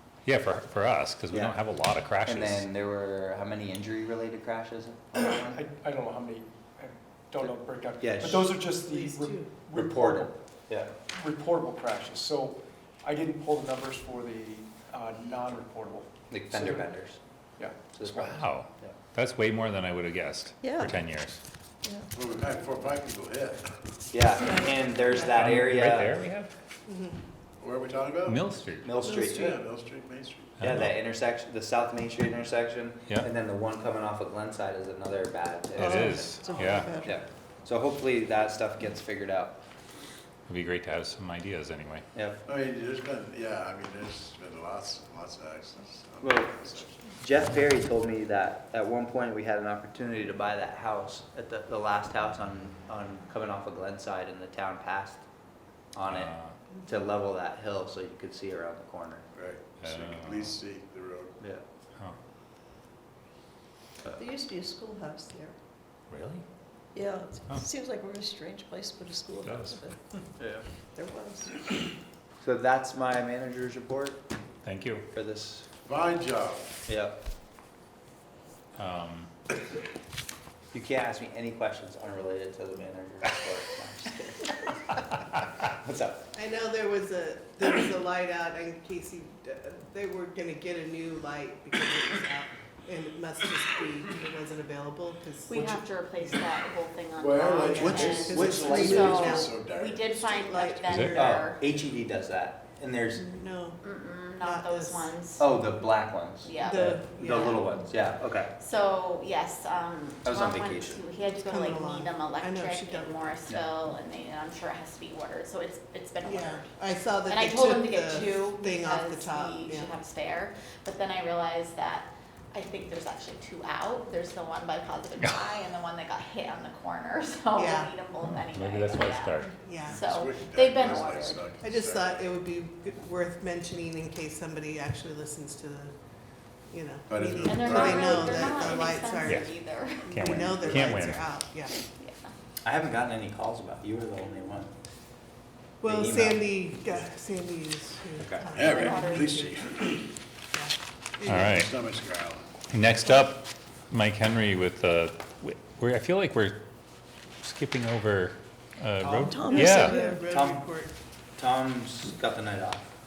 Yeah, for, for us, because we Yeah. don't have a lot of crashes. And then there were, how many injury-related crashes? on that one? I, I don't know how many, I don't know the breakdown. Yeah, But sh- those are just the These re- two. Reported, yeah. reportable crashes. So I didn't pull the numbers for the uh, non-reportable. Like fender So- benders. Yeah. So it's- Wow, Yeah. Oh. that's way more than I would have guessed. Yeah. For ten years. Well, we've had four, five people hit. Yeah, and there's that Um, area. Right there we have? Where are we talking about? Mill Street. Mill Street. Yeah, Mill Street, Main Street. Yeah, that intersection, the South Main Street intersection. Yeah. And then the one coming off of Glenside is another bad. It intersection. is, yeah. Yeah, so hopefully that stuff gets figured out, It'd be great to have some ideas anyway. yep. I mean, there's been, yeah, I mean, there's been lots, lots of accidents. on Well- that section. Jeff Berry told me that at one point we had an opportunity to buy that house at the, the last house on, on coming off of Glenside and the town passed on it Uh, to level that hill so you could see around the corner. Right, so you can Oh. at least see the road. Yeah. oh, There used to be a schoolhouse there. Really? Yeah, Huh. it seems like we're in a strange place to put a schoolhouse, does. but Yeah. there was. So that's my manager's report Thank you. for this, Fine job. yep. Um, You can't ask me any questions unrelated to the manager's report, No, I'm just kidding. What's up? I know there was a, there was a light out in Casey, uh, they were gonna get a new light because it was out. And it must just be, it wasn't available, cause. We have to replace that whole thing on. Well, Broad like, and- which, is- which which light light is is- so dark? We did find a Streetlight. it? Oh, vendor, HED does that, and there's, No. mm-mm, not Not those this. ones. oh, the black ones. Yeah, The- The yeah. little ones, yeah, okay. so, yes, um, I was on Tom went vacation. to, he had to go to Coming like along. Needham I know, she Electric got in it. Morrisville, and they, and I'm sure it has to be ordered, so it's, it's been ordered. Yeah, I saw that And I they told him took to get the two, thing off the because top, we yeah. should have spare, but then I realized that I think there's actually two out, there's the one by Positive Eye and the one that got hit on the corner, so we Yeah. need them both anyway. Maybe that's why yeah. it's dark. Yeah, So, It's wicked they've dark. been It's like ordered. stuck I just inside. thought it would be good- worth mentioning in case somebody actually listens to the, you know. But if meeting. it's And they're So not they really, know they're that the not lights are- inexpensive either. Can't We win. know their Can't lights win. are out, yeah. Yeah. I haven't gotten any calls about, you were the only one. Well, email. Sandy, yeah, Sandy is. Okay. Yeah, right, police chief. All right. Stomach's growling. Next up, Mike Henry with, uh, w- we're, I feel like we're skipping over, uh, road. Tom is Yeah, over there. Road Tom. report. Tom's got the night off.